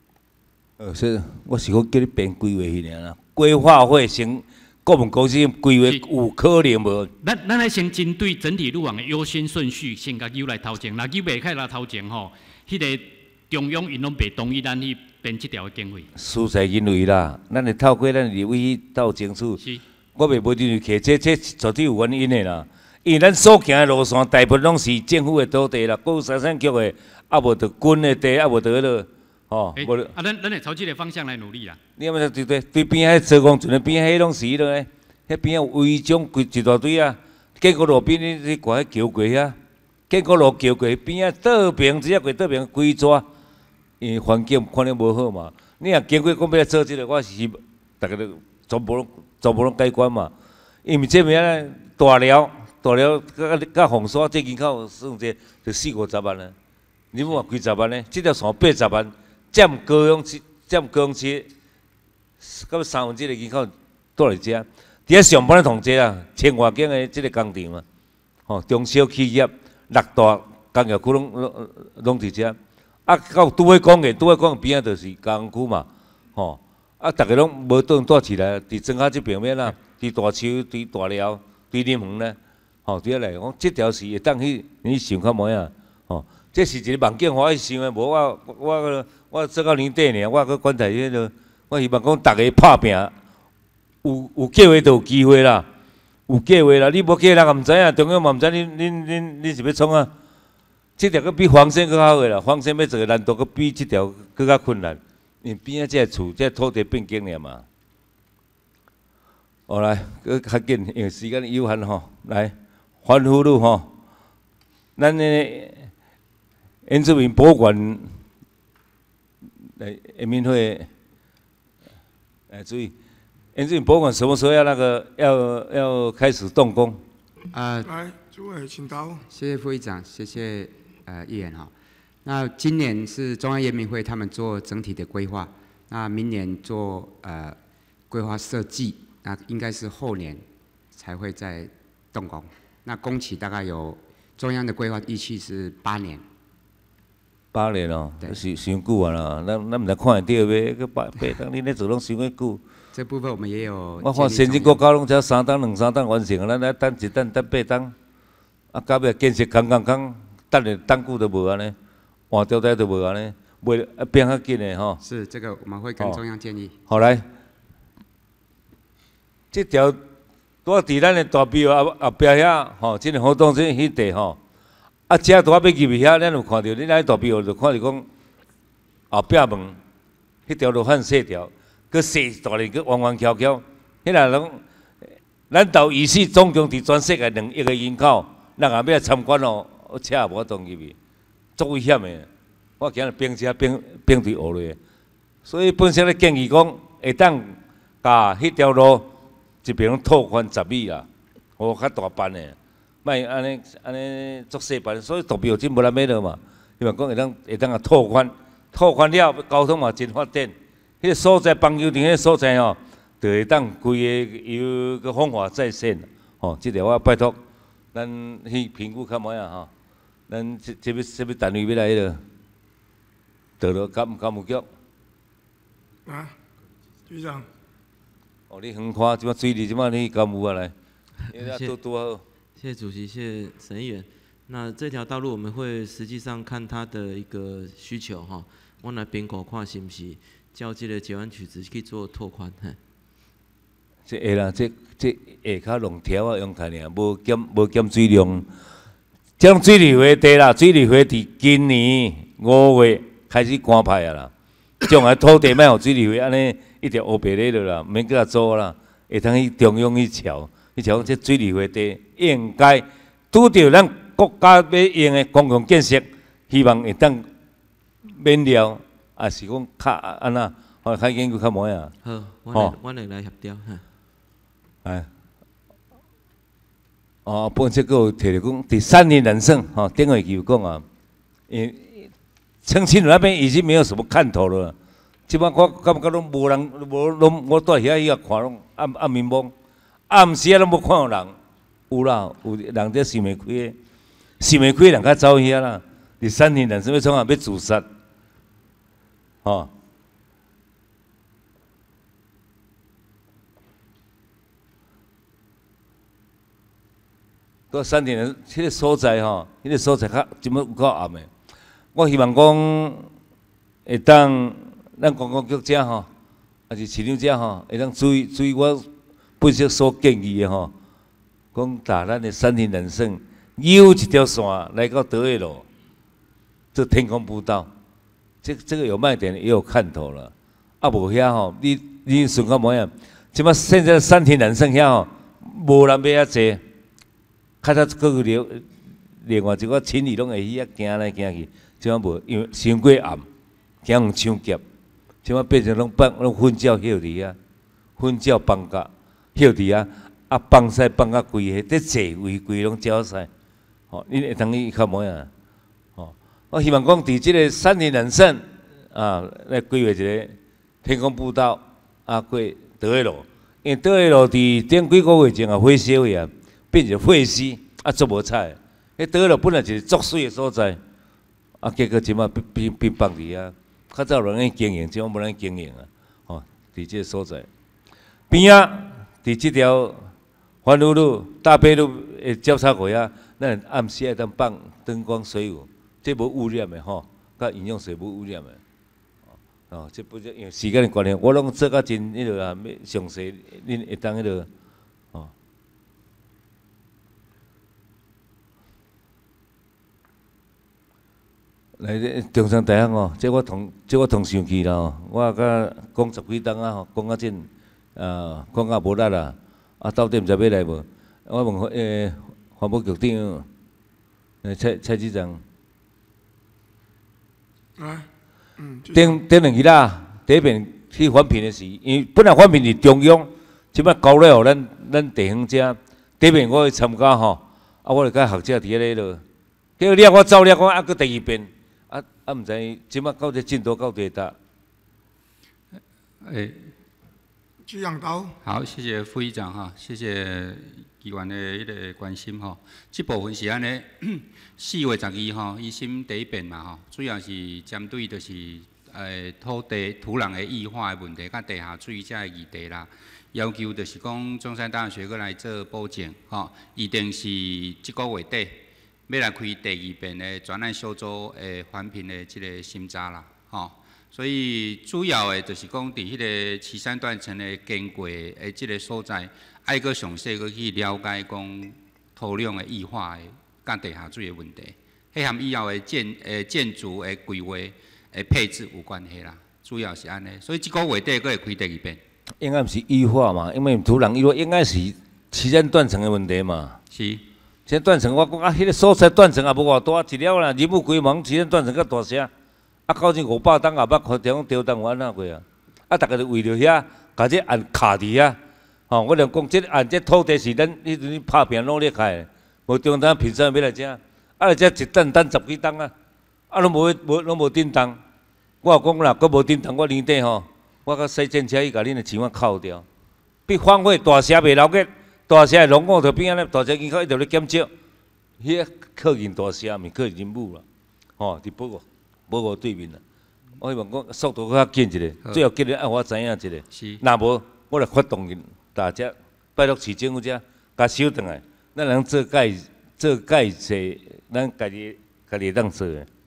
呃，是，我是讲叫你编规划去尔啦。规划会先，国门公司规划有可能无？咱咱来先针对整体路网的优先顺序，先甲由来头前。若伊袂开来头前吼，迄个中央因拢袂同意咱去编即条经费。实在因为啦，咱会透过咱立委斗争取。是。我袂无认为客这这绝对有原因的啦。因为咱所行的路线，大部分拢是政府的土地啦，各三三局的，啊无着军的地，啊无着迄落。哦，无啊，咱咱会朝即个方向来努力啦。你有对对对边迄做工，船边迄拢是迄落诶，迄边啊违章规一大堆啊。建国路边你你过迄桥过遐，建国路桥过边啊倒平只要过倒平规抓，因为环境可能无好嘛。你若经过讲要来做即个，我是逐个都全部拢全部拢改观嘛。因为这边啊大寮大寮甲甲红沙这人口算者就四五十万啊。你莫话几十万呢？即条线八十万。占高雄市，占高雄市，到三分之一人口住伫遮。伫遐上班的同志啊，千外间的即个工厂嘛，吼，中小企业六大工业区拢拢拢伫遮。啊，到拄位讲的，拄位讲边仔就是工区嘛，吼。啊，逐个拢无倒住起来，伫庄下即边面啦，伫大树、伫大寮、伫林园咧，吼，伫遐来讲，即条是会当去你想看模样，吼。这是一个梦境，我想的，无我我我做到年底呢，我搁管在迄落，我希望讲逐个拍拼，有有计划就有机会啦，有计划啦，你无计划人也毋知影，中央嘛毋知恁恁恁恁是要创啊？这条搁比黄线搁较好啦，黄线要做个难度搁比这条搁较困难，因边仔即个厝即，个土地变更了嘛。好来，搁较紧，因为时间有限吼，来，欢呼路吼，咱呢？原住民博物馆来人民会，来注意，原住民博物馆什么时候要那个要要开始动工？啊，来，诸位请到。谢谢副议长，谢谢呃议员哈。那今年是中央人民会他们做整体的规划，那明年做呃规划设计，那应该是后年才会再动工。那工期大概有中央的规划预期是八年。八年哦，是伤久啊啦，咱咱毋知看会着未？个八八当恁咧做拢伤过久。这部分我们也有。我看先进国家拢才三等两三等完成啊，咱来等一等等八等，啊，到尾建设刚刚刚，等咧等久都无安尼，换掉代都无安尼，袂啊变较紧的吼。是，这个我们会跟中央建议。好来，这条拄啊伫咱的大庙后后壁遐吼，即个活动这迄地吼。啊，车拄啊要入去遐，咱有看到，恁来大庙就看到讲后壁门，迄条路很细条，佮细大哩，佮弯弯翘翘，迄个拢，咱到仪式总共伫全世界两亿个人口，人也要参观哦，车也无法通入去，足危险的。我今日冰车冰冰对学落，所以本身咧建议讲，会当甲迄条路一边拓宽十米啊，哦，较大班的，莫安尼安尼作细班，所以图标真无咱要落嘛。因为讲会当会当啊拓宽，拓宽了交通嘛真发展。迄个所在棒球场迄个所在吼，就会当规个有个方法再现。吼，即条我拜托咱去评估看卖啊吼。咱即即要即要单位要来迄个，得了干干务局。啊，局长。哦，你横看即摆水利即摆你干务啊来？谢谢。谢谢主席，谢谢沈议员。那这条道路我们会实际上看它的一个需求哈，我来边口看是毋是交接的截弯曲子去做拓宽。这会啦，这这下骹弄条啊用看尔，无减无减水量。种水利会地啦，水利会伫今年五月开始关派啊啦。种个土地卖互水利会，安尼一条乌白咧了啦，免佮他做啦。会通去中央去桥，去桥这水利会地应该拄着咱。国家要用的公共建设，希望会当免了，也是讲较安那，或较研究较无影。好，我来，我来来协调哈。哎，哦，本这个提了讲第三年人生，哈，电话就讲啊，因澄清那边已经没有什么看头了。即摆我感觉拢无人，无拢我住遐伊个看拢暗暗暝蒙，暗时啊拢无看有人，有啦，有人在想袂开。是袂开人家走遐啦，第三天人生要创啊要自杀，吼。到三点人，迄个所在吼，迄个所在较即么有够暗的。我希望讲会当咱公共局者吼，还是市长者吼，会当注意注意我本身所建议的吼，讲打咱的三天人生。有一条线来到德月路，这天空步道，这这个有卖点，也有看头了。啊，无遐吼，你你想看模样？即摆现在三天两胜遐吼，无人要遐坐，看他各个另另外一个情侣拢会去遐行来行去，即摆无，因为伤过暗，惊互抢劫，即摆变成拢放拢瞓觉休伫遐，瞓觉放假休伫遐，啊放屎放甲规下，这坐位规拢鸟屎。哦，恁会当伊较模样，哦，我希望讲伫即个三年人生啊，来规划一个天空步道啊，过德一路，因为德一路伫顶几个月前啊，火烧去啊，变成废墟啊，做无彩。迄德一路本来就是作水的所在，啊，结果即马变变变放伫遐，较早人去经营，即马无人经营啊，哦，伫即个所在边啊，伫即条环路路、大北路的交叉口啊。咱暗时爱当放灯光水雾，这无污染的吼，甲饮用水无污染的。哦，这不是因为时间的关系，我拢做较真迄落啊，要详细恁会当迄落，哦。来，这中山大学哦，这我同这我同上去啦，我甲讲十几档啊，吼，讲啊真，啊，讲啊无力啦，啊，到底毋知要来无？我问诶。环保局长，呃，蔡蔡局长，啊，嗯，顶顶两日啦，第一遍去环评的时，因为本来环评是中央，即摆交了互咱咱地方者，第一遍我去参加吼，啊，我就甲学者伫咧落，结果了我走了，我啊佫第二遍，啊啊，毋知即摆到底进度到底搭？诶，局长到。好，谢谢副议长哈，谢谢。议员的迄个关心吼，即部分是安尼，四月十二号伊审第一遍嘛吼，主要是针对就是诶土地土壤的异化的问题，甲地下水遮的议题啦，要求就是讲中山大学过来做保证吼，一定是即个月底要来开第二遍的专案小组诶环评的即个审查啦吼，所以主要的就是讲伫迄个岐山断层的经过诶即个所在。爱阁详细阁去了解讲土壤的异化的甲地下水的问题，迄含以后的建诶建筑的规划诶配置有关系啦，主要是安尼，所以即个话题阁会开第二遍。应该毋是异化嘛，因为土壤异化应该是期间断层的问题嘛。是，现断层我讲啊，迄个所在断层也无偌大，一了啦，日暮规忙，期间断层较大些，啊，到前五百吨也捌看地方调动完哪过啊，啊，逐个就为着遐，甲这按卡伫遐。吼，我连讲，即按这土地是咱迄阵拍拼努力开的，无中当凭啥要来遮？啊来遮一等等十几档啊，啊拢无无拢无叮当。我讲啦，佫无叮当，我年底吼，我甲洗战车去甲恁的钱我扣掉。比荒废大社袂留个，大社龙岗头边仔咧，大社机构一直咧减少，迄个靠近大社，咪靠近武啦，吼，伫保护保护对面啦。我希望讲速度较紧一个，最后紧咧爱我知影一个。是。若无，我来发动大家拜托市政府遮，甲收转来，咱能做介做介济，咱家己家己会当做的。